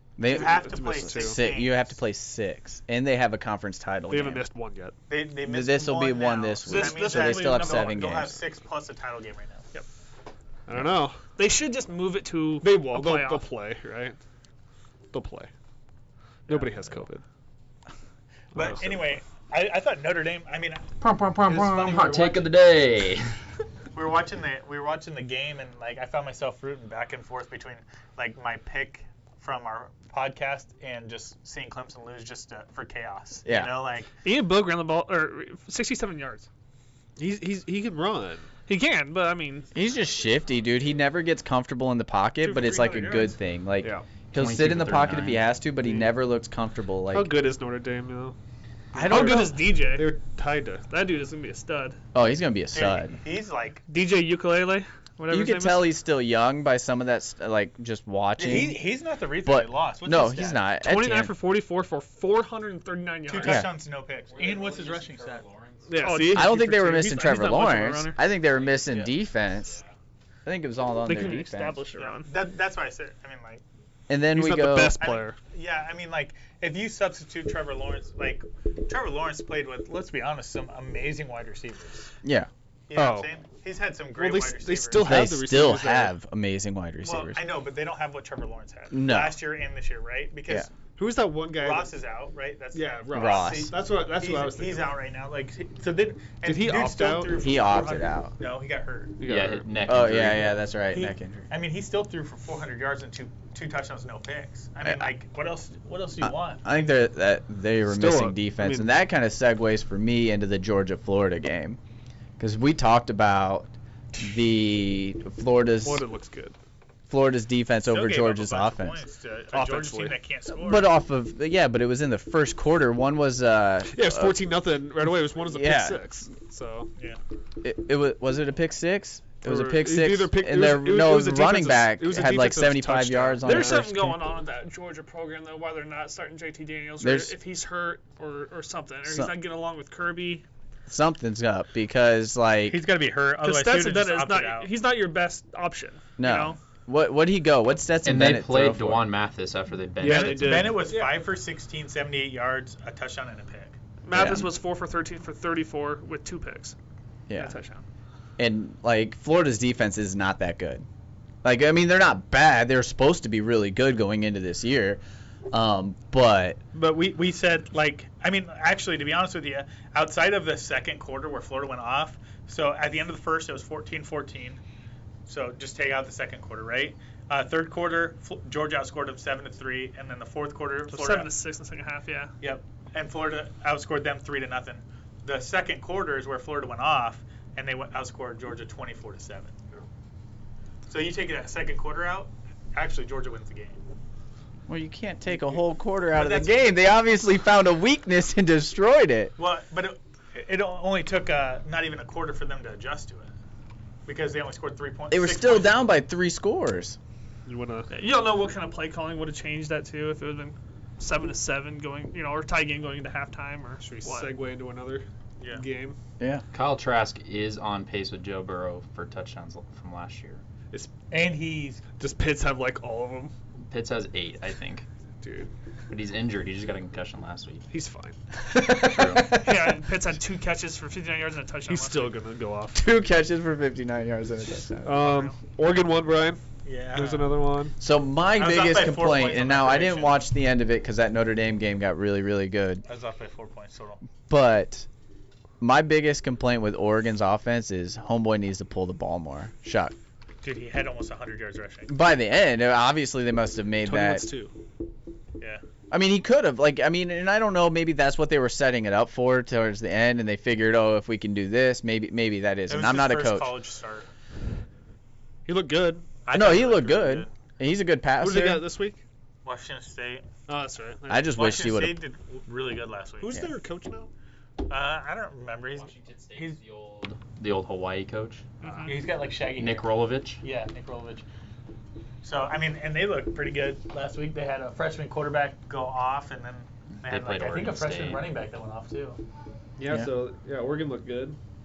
They You have to It's play missing six. two. six, games. you have to play six, and they have a conference title. They haven't game. missed one yet. They, they missed This will be one one now, this that week, means so they that still have they'll- seven They'll have games. six plus a title game right now. Yep. I don't know. They should just move it to They will. a They'll, playoff. they'll play, right? They'll play. Nobody has COVID. But anyway, I, I thought Notre Dame. I mean, Prom, prom, prom, It's funny, we were Hot take of the day. we were watching the we were watching the game, and like I found myself rooting back and forth between like my pick from our podcast and just seeing Clemson lose just to, for chaos. Yeah. You know, like Ian Book ran the ball or 67 yards. He's, he's he can run. He can, but I mean, He's just shifty, dude. He never gets comfortable in the Two pocket, but it's like a 300 good yards. thing. Like Yeah. he'll 22 sit to in the pocket if he 39. has to, but he never looks comfortable. Like How good is Notre Dame though? I how don't good know. is DJ? They're tied to. That dude is gonna be a stud. Oh, he's gonna be a dude, stud. he's like DJ Ukulele, whatever. You his can name tell Is. he's still young by some of that, st- like just watching. he, he's not the reason but they lost. What's no, his he's stat? not. 29 Etienne- for 44 for 439 yards. Two touchdowns, no picks. And what's his rushing stat? Yeah, Oh, see? I I don't He's think they were pretty- he's- missing he's Trevor not much of a Lawrence. runner. I think they were missing Yeah. defense. I think it was all on They their couldn't defense. establish a run. That, that's what I said. I mean, like, And then He's we not go. the best I don't- player. yeah, I mean, like, if you substitute Trevor Lawrence, like, Trevor Lawrence played with, let's be honest, some amazing wide receivers. Yeah, You know what Oh. I'm saying? He's had some great Well, they wide s- receivers. they still they Have the still receivers that are- have amazing wide Well, receivers. I know, but they don't have what Trevor Lawrence had No. last year and this year, right? Because Who is that one guy? Ross that- is out, right? That's yeah, Ross. Ross. See, That's what. That's he's, what I was thinking. he's out right now. Like, so then, and Did he dude opt still out? threw for He 400 opted out. No, he got hurt. You got Yeah, her. hit neck. oh injury. yeah, yeah, that's right. He- Neck injury. I mean, he still threw for 400 yards and two two touchdowns, no picks. I mean, I- like, what else? What else do you want? I think they're, that they were Still, missing uh, defense, I mean- and that kind of segues for me into the Georgia Florida game, because we talked about the Florida's Florida looks good. Florida's defense Still over gave up a Georgia's bunch of offense. points to a Georgia Offensively. team that can't score. But off of yeah, but it was in the first quarter. One was uh Yeah, it was uh, 14 nothing right away. It was one as a yeah. pick six. So it, it was was it a pick six? It was a Or- pick it was six, either pick- and it was- their it was- no it was a running defensive- back it was a had like defensive 75 touchdown. yards on There's the first something going on with that Georgia program though, why they're not starting JT Daniels, or There's- if he's hurt or, or something, or he's Some- not getting along with Kirby. Something's up because like he's gonna be hurt. Oh, Otherwise, Because he would Stetson have Bennett is just not opted out. he's not your best option. no. You know? What what would he go? What Stetson And they Bennett played throw for? Dewan Mathis after they benched Yeah, him. they did. Bennett was five for 16, 78 yards, a touchdown and a pick. Mathis Yeah. was four for thirteen for thirty four with two picks. Yeah. And a touchdown. and like Florida's defense is not that good. Like I mean, they're not bad. They're supposed to be really good going into this year, um, but But we, we said like I mean actually to be honest with you outside of the second quarter where Florida went off so at the end of the first it was 14-14 so just take out the second quarter right uh, third quarter Fl- Georgia outscored them seven to three and then the fourth quarter So Florida seven to six in the second half, yeah. yep and Florida outscored them three to nothing the second quarter is where Florida went off and they went outscored Georgia 24 to seven so you take that second quarter out actually Georgia wins the game well, you can't take a whole quarter out But of the that's- game. They obviously found a weakness and destroyed it. Well, but it, it only took uh, not even a quarter for them to adjust to it because they only scored three points. They were six still points. down by three scores. you wanna? You don't know what kind of play calling would have changed that too if it would have been seven to seven going, you know, or tie game going into halftime or Should we what. segue into another Yeah. game? Kyle Trask is on pace with Joe Burrow for touchdowns l- from last year. And he's Does Pitts have like all of them? Pitts has eight, I think, Dude, but he's injured. He just got a concussion last week. he's fine. yeah, and Pitts had two catches for 59 yards and a touchdown. He's last still week. gonna go off. Two catches for 59 yards and a touchdown. Um, Oregon won, Brian. yeah. There's another one. So my I was up biggest by four complaint, points on and my now I didn't prediction. watch the end of it because that Notre Dame game got really, really good. I was off by four points total. But my biggest complaint with Oregon's offense is homeboy needs to pull the ball more. Shot. Dude, he had almost 100 yards rushing. By the end, obviously they must have made Tony that. wants two. Yeah. I mean, he could have. Like, I mean, and I don't know. Maybe that's what they were setting it up for towards the end, and they figured, oh, if we can do this, maybe, maybe that is. It was And I'm his not a first coach. college start. He looked good. I No, thought he looked looked really good. And He's a good Who did they got passer. this week? Washington State. Oh, that's right. I just wish he Washington would State have. did really good last week. Who's Yeah. their coach now? Uh, I don't remember. He's State he's- the old the old Hawaii coach, he's got like shaggy Mm-hmm. Nick Rolovich. Yeah, Nick Rolovich. So I mean, and they looked pretty good last week. They had a freshman quarterback go off, and then they, They had like played I think a Oregon freshman State. running back that went off too. Yeah, Yeah. So yeah, Oregon looked good.